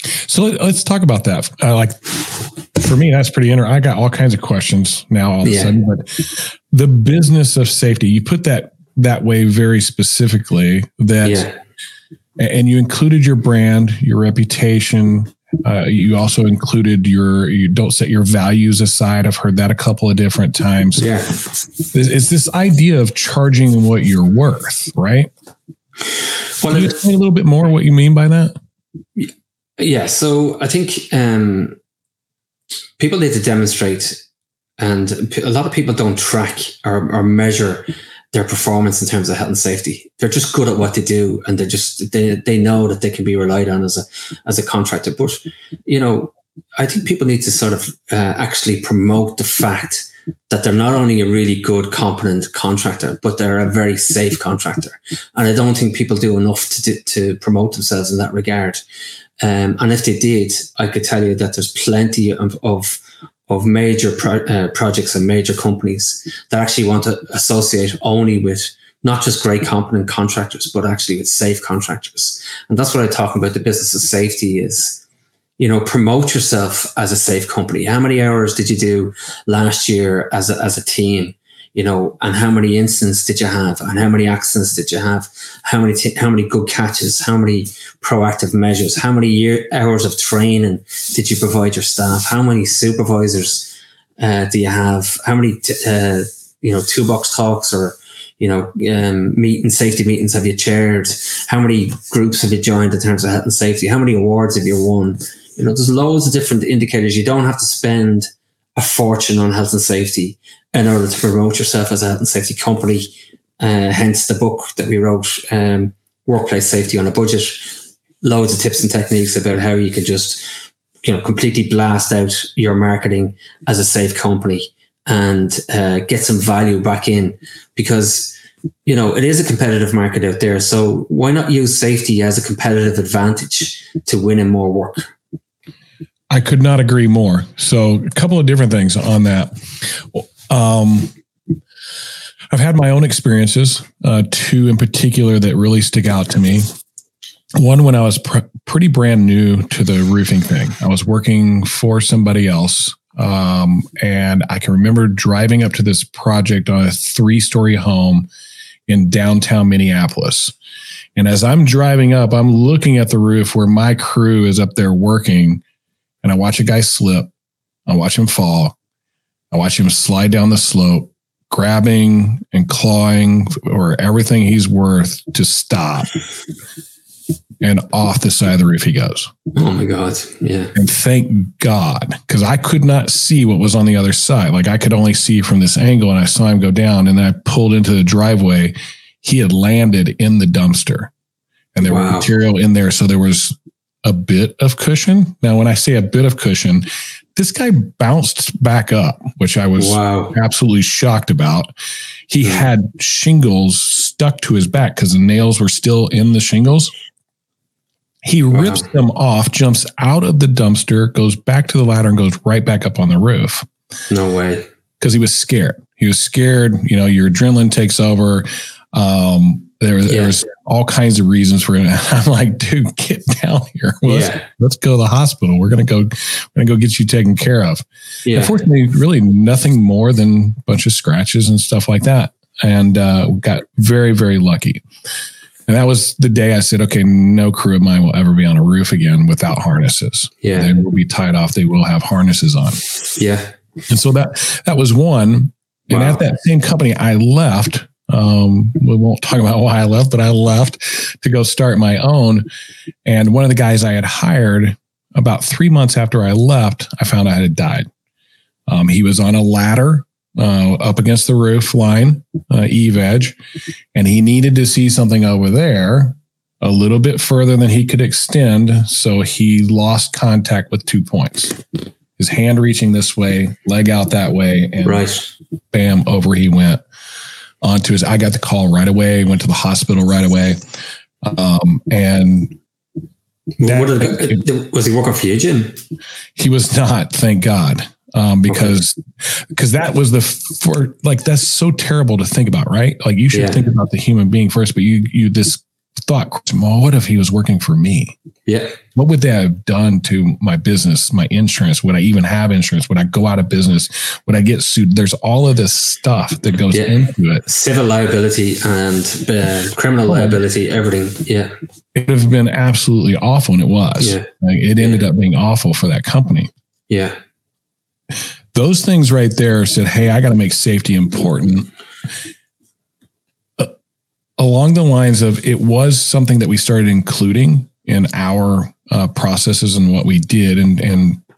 So let's talk about that. Uh, like for me, that's pretty interesting. I got all kinds of questions now all of yeah. a sudden, but the business of safety, you put that that way very specifically that, yeah. and you included your brand, your reputation. Uh, you also included your, you don't set your values aside. I've heard that a couple of different times. Yeah. It's this idea of charging what you're worth, right? Well, Can you explain a little bit more what you mean by that? Yeah, so I think um, people need to demonstrate, and a lot of people don't track or, or measure their performance in terms of health and safety. They're just good at what they do, and they're just they they know that they can be relied on as a as a contractor. But you know, I think people need to sort of uh, actually promote the fact that they're not only a really good, competent contractor, but they're a very safe contractor. And I don't think people do enough to do, to promote themselves in that regard. Um, and if they did, I could tell you that there's plenty of, of of major pro- uh, projects and major companies that actually want to associate only with not just great competent contractors, but actually with safe contractors. And that's what I talk about. The business of safety is, you know, promote yourself as a safe company. How many hours did you do last year as a, as a team? You know, and how many incidents did you have, and how many accidents did you have, how many t- how many good catches, how many proactive measures, how many year hours of training did you provide your staff, how many supervisors uh, do you have, how many t- uh, you know toolbox talks or you know um, meeting safety meetings have you chaired, how many groups have you joined in terms of health and safety, how many awards have you won, you know, there's loads of different indicators. You don't have to spend a fortune on health and safety in order to promote yourself as a health and safety company. Uh, hence the book that we wrote, um, Workplace Safety on a Budget. Loads of tips and techniques about how you can just, you know, completely blast out your marketing as a safe company and uh, get some value back in because you know it is a competitive market out there. So why not use safety as a competitive advantage to win in more work? I could not agree more. So, a couple of different things on that. Um, I've had my own experiences, uh, two in particular that really stick out to me. One, when I was pr- pretty brand new to the roofing thing, I was working for somebody else. Um, and I can remember driving up to this project on a three story home in downtown Minneapolis. And as I'm driving up, I'm looking at the roof where my crew is up there working and I watch a guy slip. I watch him fall. I watch him slide down the slope, grabbing and clawing or everything he's worth to stop. And off the side of the roof he goes. Oh my God. Yeah. And thank God, because I could not see what was on the other side. Like I could only see from this angle and I saw him go down and I pulled into the driveway. He had landed in the dumpster and there wow. was material in there. So there was a bit of cushion. Now, when I say a bit of cushion, this guy bounced back up, which I was wow. absolutely shocked about. He hmm. had shingles stuck to his back because the nails were still in the shingles. He wow. rips them off, jumps out of the dumpster, goes back to the ladder, and goes right back up on the roof. No way. Because he was scared. He was scared. You know, your adrenaline takes over. Um, there, yeah. there's all kinds of reasons for it. I'm like, dude, get down here. Let's, let's go to the hospital. We're gonna go. We're gonna go get you taken care of. Yeah. Unfortunately, really nothing more than a bunch of scratches and stuff like that. And uh, got very, very lucky. And that was the day I said, okay, no crew of mine will ever be on a roof again without harnesses. Yeah. They will be tied off. They will have harnesses on. Yeah. And so that that was one. And at that same company, I left um, we won't talk about why I left, but I left to go start my own. And one of the guys I had hired about three months after I left, I found out had died. Um, he was on a ladder uh, up against the roof line, uh, eave edge, and he needed to see something over there a little bit further than he could extend. So he lost contact with two points. His hand reaching this way, leg out that way, and right. bam, over he went onto his. I got the call right away. Went to the hospital right away, um, and that, did, was he working for you, Jim? He was not, thank God, um, because because okay. that was the for like that's so terrible to think about, right? Like you should yeah. think about the human being first, but you you this thought, well, what if he was working for me? Yeah. What would that have done to my business, my insurance? Would I even have insurance? Would I go out of business? Would I get sued? There's all of this stuff that goes yeah. into it. Civil liability and uh, criminal liability, everything. Yeah. It would have been absolutely awful, and it was. Yeah. Like, it ended yeah. up being awful for that company. Yeah. Those things right there said, hey, I got to make safety important along the lines of it was something that we started including in our uh, processes and what we did and and